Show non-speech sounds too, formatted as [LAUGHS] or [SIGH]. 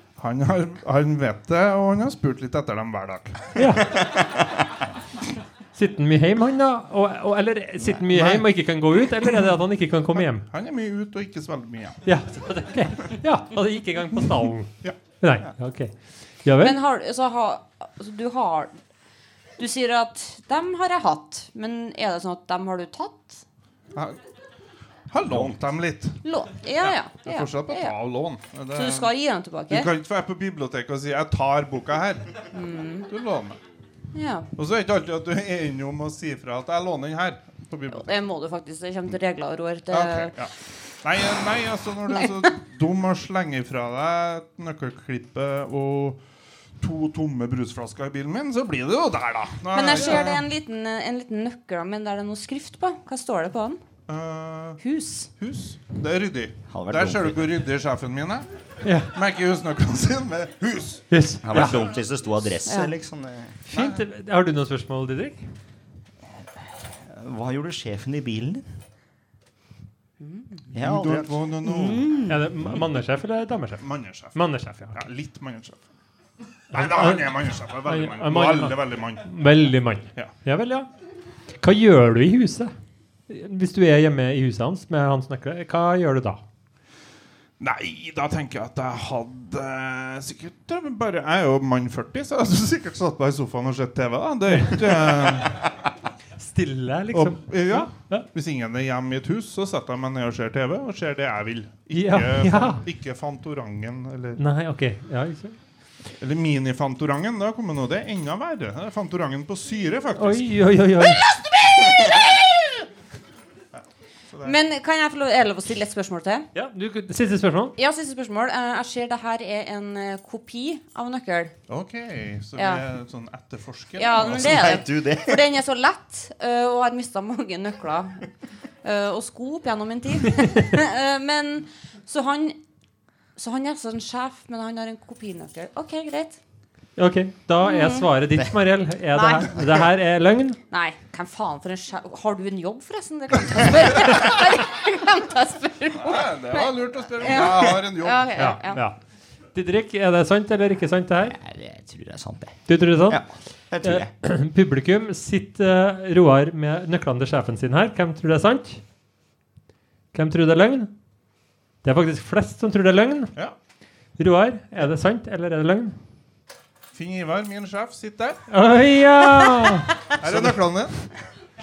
Han, har, han vet det, og han har spurt litt etter dem hver dag. Sitter han mye hjemme, han da? Og, og, eller sitter han mye Nei. hjemme og ikke kan gå ut? Eller er det at han ikke kan komme hjem? [LAUGHS] Han er mye ute og ikke så veldig mye hjemme. Ja, [LAUGHS] så det, ok. ja og det gikk en gang på stallen. Ja. Nei, ok. Ja vel? Men har, så har, altså, du har Du sier at dem har jeg hatt, men er det sånn at dem har du tatt? Jeg har lånt dem litt. Lå, ja, ja, Jeg ja, er fortsatt på å ta ja. lån. Det- Så du skal gi dem Du tilbake? kan ikke være på biblioteket og si 'jeg tar boka her'. Mm. Du låner. Ja. Og så er det ikke alltid at du er enig om å si fra at 'jeg låner den her' på biblioteket. Det må du faktisk. Det kommer til regler og råd. Det, Ja, ok, ja. Nei, nei, altså når du er så dum og slenger fra deg et nøkkelklippe og to tomme brusflasker i bilen min, så blir det jo der, da. Nå er Men jeg det- ser det er en liten, en liten nøkkel, men der det er noe skrift på. Hva står det på den? Eh, Hus. hus. Det er ryddig. Hadde vært Der dumt ser du hvor ryddig sjefen min er. Ja. Merker husnøkkelen sin med 'hus'. Yes. Det hadde vært dumt hvis det sto adresse, Ja. liksom. Det- Fint. Har du noen spørsmål, Didrik? Hva gjorde sjefen i bilen din? Jeg You har aldri don't hatt Mm. wanna know. Er det ma- mannesjef eller damesjef? Mannesjef. Mannesjef, ja. Ja, litt mannesjef. Nei, da, han er mannsjef. er Veldig Han er mann. mann, ja. Veldig, veldig mann. Veldig mann. Ja. Ja vel, ja. Hva gjør du i huset? Hvis du er hjemme i huset hans med hans nøkler, hva gjør du da? Nei, da tenker jeg at jeg hadde eh, sikkert eh, bare Jeg er jo mann 40, så jeg hadde sikkert satt meg i sofaen og sett TV. da Det er ikke eh, Stille, og, liksom? ja. Ja. Hvis ingen er hjemme i et hus, så setter jeg meg ned og ser TV og ser det jeg vil. Ikke, Ja, ja. ikke Fantorangen eller Nei, OK. Ja, ikke sant. Eller Minifantorangen. Da kommer nå det er enda verre. Det er Fantorangen på syre, faktisk. Oi, oi, oi. oi. Men kan jeg få lov, er det lov å stille et spørsmål til? Ja, du, siste spørsmål. Ja, siste spørsmål. Eh, Jeg ser det her er en eh, kopi av nøkkel. Ok, så vi Ja. er sånn etterforsker. Ja, men det er Vet det. du det? For den er så lett, eh, og jeg har mista mange nøkler eh, og sko opp gjennom en tid. [LAUGHS] Eh, men så han Så han er altså en sjef, men han har en kopinøkkel. OK, greit. OK, da er svaret ditt, Mariell. Er det her, det her er løgn? Nei, hvem faen for en sjef Har du en jobb, forresten? Det glemte jeg å spørre. [LAUGHS] Det glemte jeg å spørre om. Ja, sånn det var lurt å spørre om. Jeg har en jobb. Ja, ok, ja, ja. ja. Didrik, er det sant eller ikke sant, det her? Nei, det tror jeg er sant, det. Du tror det er sant? Ja, det tror jeg. Eh, [CLEARS THROAT] Publikum sitter eh, Roar med nøklene til sjefen sin her. Hvem tror det er sant? Hvem tror det er løgn? Det er faktisk flest som tror det er løgn. Ja. Roar, er det sant eller er det løgn? Finn Ivar, min sjef, sitt der. Å ja! Her [LAUGHS] er nøklene